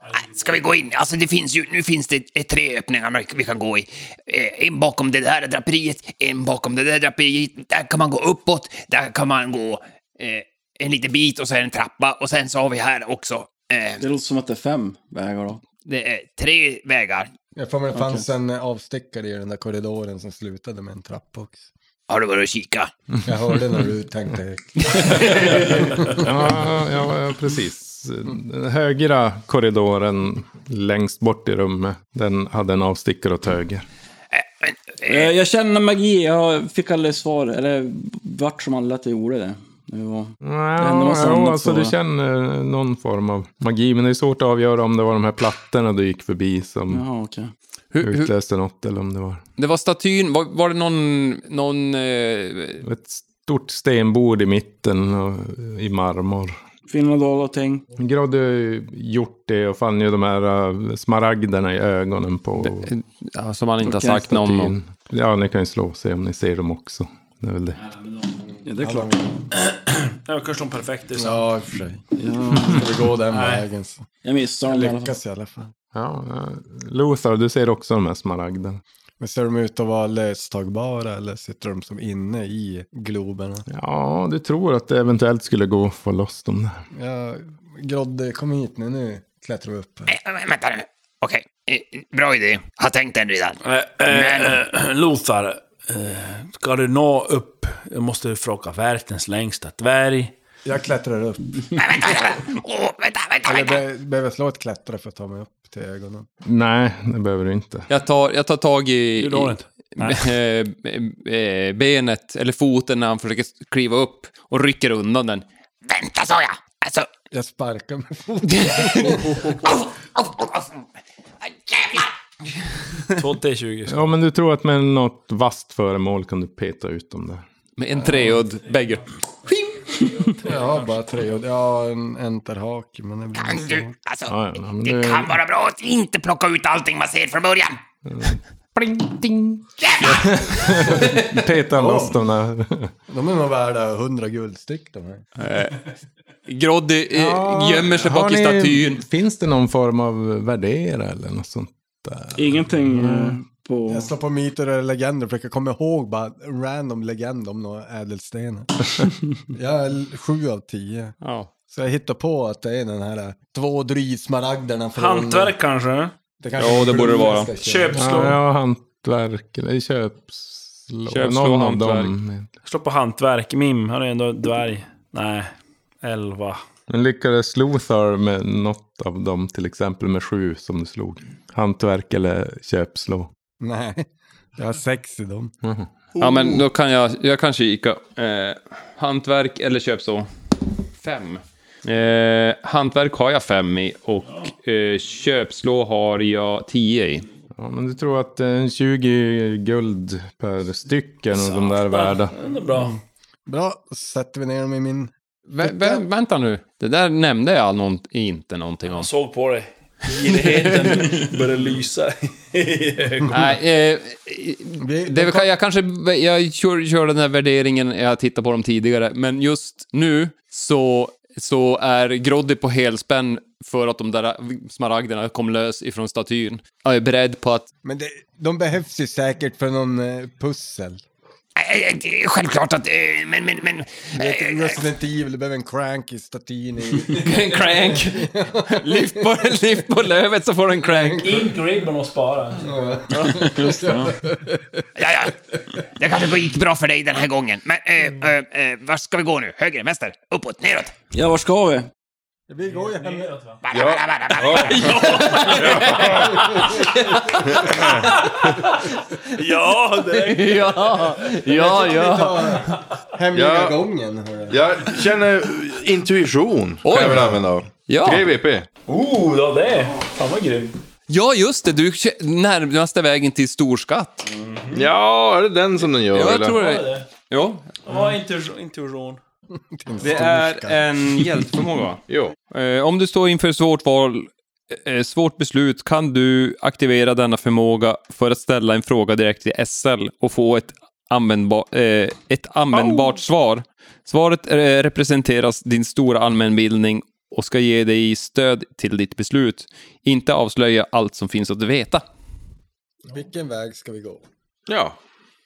Ska vi gå in? Alltså det finns ju, nu finns det eh, tre öppningar man- vi kan gå i. Eh, En bakom det där draperiet, en bakom det där draperiet. Där kan man gå uppåt, där kan man gå eh, en liten bit och så är det en trappa och sen så har vi här också. Eh, Det låter som att det är fem vägar då. det är tre vägar. Jag får mig det fanns en eh, avstickare i den där korridoren som slutade med en trappa också. Har du varit och kika? Jag hörde när du tänkte... ja, ja, ja, precis. Den högra korridoren längst bort i rummet, den hade en avstickare åt höger. Eh, Jag känner magi, jag fick aldrig svar, eller vart som alla att jag gjorde det. Det var... Mm. det hände Ja, massa ja annat alltså så- du känner någon form av magi, men det är svårt att avgöra om det var de här plattorna du gick förbi som Jaha, okej. utlöste något eller om det var Det var statyn, var, var det någon... någon eh, ett stort stenbord i mitten och, i marmor. Finland och alla ting. Groddy har ju gjort det och fann ju de här äh, smaragderna i ögonen på... som han inte har sagt någon om. Ja, ni kan ju slå och se om ni ser dem också. Det är väl det. Ja, det är klart. Ja, kanske de perfekta. så. Ja, i och för sig. Ja. Ska vi gå den Nej. vägen så. Jag missar dem i alla fall. Lyckas i alla fall. Ja, eh, Lothar, du ser också de här smaragderna. Men ser de ut att vara löstagbara eller sitter de som inne i globerna? Ja, du tror att det eventuellt skulle gå att få loss dem där. Ja, Grodde, kom hit nu, nu klättrar vi upp. Nej, men vänta nu. Okej, eh, bra idé. Har tänkt den redan. Eh, eh, eh, Lothar, eh, ska du nå upp? Jag måste fråga världens längsta dvärg. Jag klättrar upp. Åh, vänta, vänta, Eller vänta. be, behöver jag slå ett klättra för att ta mig upp till ögonen? Nej, det behöver du inte. Jag tar, jag tar tag i, Gjorde hon i inte? eh, eh, benet, eller foten, när han försöker kliva upp och rycker undan den. Vänta, sa jag. Alltså, Jag sparkar med foten. aj, jävlar. 2T20. Ja, men du tror att med något vasst föremål kan du peta ut dem där. Med en treöd bägge. Jag har bara tre och ja, en enterhake. Men det blir Kan så. du, alltså, Ja, ja, men det det- kan vara bra att inte plocka ut allting man ser från början. Pling, ding. Peta loss dem där. De är nog värda hundra guldstyck de här. Groddy eh, gömmer sig Ah. Har bak i ni- statyn. Finns det någon form av värdera eller något sånt där? Ingenting eh, på... Jag slår på myter eller legender, försöker komma ihåg bara random legend om några ädelstenar. jag är sju av tio. Ja. Så jag hittar på att det är den här eh, två drysmaragderna från... Hantverk kanske? Det kanske Ja, är det borde det blod jag vara. ska köpa. Köpslå. Ja, ja, hantverk eller köpslå. Köpslå, någon av hantverk. dem. Slå på hantverk. Mim, har du ändå dvärg? Nej. 11. Men lyckades Lothar med något av dem, till exempel med sju som du slog? Hantverk eller köpslå? Nej, jag har sex i dem. Ja, men då kan jag... Jag kan kika. Eh, hantverk eller köp så. Fem. Eh, hantverk har jag fem i och eh, köpslå har jag tio i. Ja, men du tror att eh, 20 guld per styck är nog de där värda. Det är bra. Bra, då sätter vi ner dem i min... Vä vä vänta nu. Det där nämnde jag någon, inte någonting om. Såg på dig. Girigheten började lysa. Nej, eh, Mm. Vi, det kan, jag kanske jag kör, kör den här värderingen jag tittade på dem tidigare, men just nu så, så är Groddy på helspänn för att de där smaragderna kom lös ifrån statyn. Jag är beredd på att... Men det, de behövs ju säkert för någon eh, pussel. Eh, eh, det är Självklart att... eh, Men, men, men... Vet du, Resident Evil, du behöver en crank i statyn i... äh, En crank! lyft, på, lyft på lövet så får du en crank. In ribban och spara. Ja, ja. Det kanske gick bra för dig den här gången. Men eh, Mm. eh, eh, vart ska vi gå nu? Höger, vänster, uppåt, neråt? Ja, var ska vi? Vi går ju hem. Bara, bara, bara, bara. Ja, direkt. ja, ja, ja. Hemliga Ja. gången. hörru. Jag känner intuition. Oj. Kan jag väl använda av. Ja. 3 VP. Oh, det var det. Fan vad grymt. Ja, just det. Du kä- närmaste vägen till storskatt. Ja, är det den som den gör? Ja, jag eller? tror det. Ja. Ja, intu- intuition. Det är en hjälteförmåga, va? Jo. Eh, om du står inför ett svårt val, eh, svårt beslut, kan du aktivera denna förmåga för att ställa en fråga direkt till SL och få ett, användba eh, ett användbart svar. Svaret eh, representeras din stora allmänbildning och ska ge dig stöd till ditt beslut. Inte avslöja allt som finns att veta. Vilken väg ska vi gå? Ja.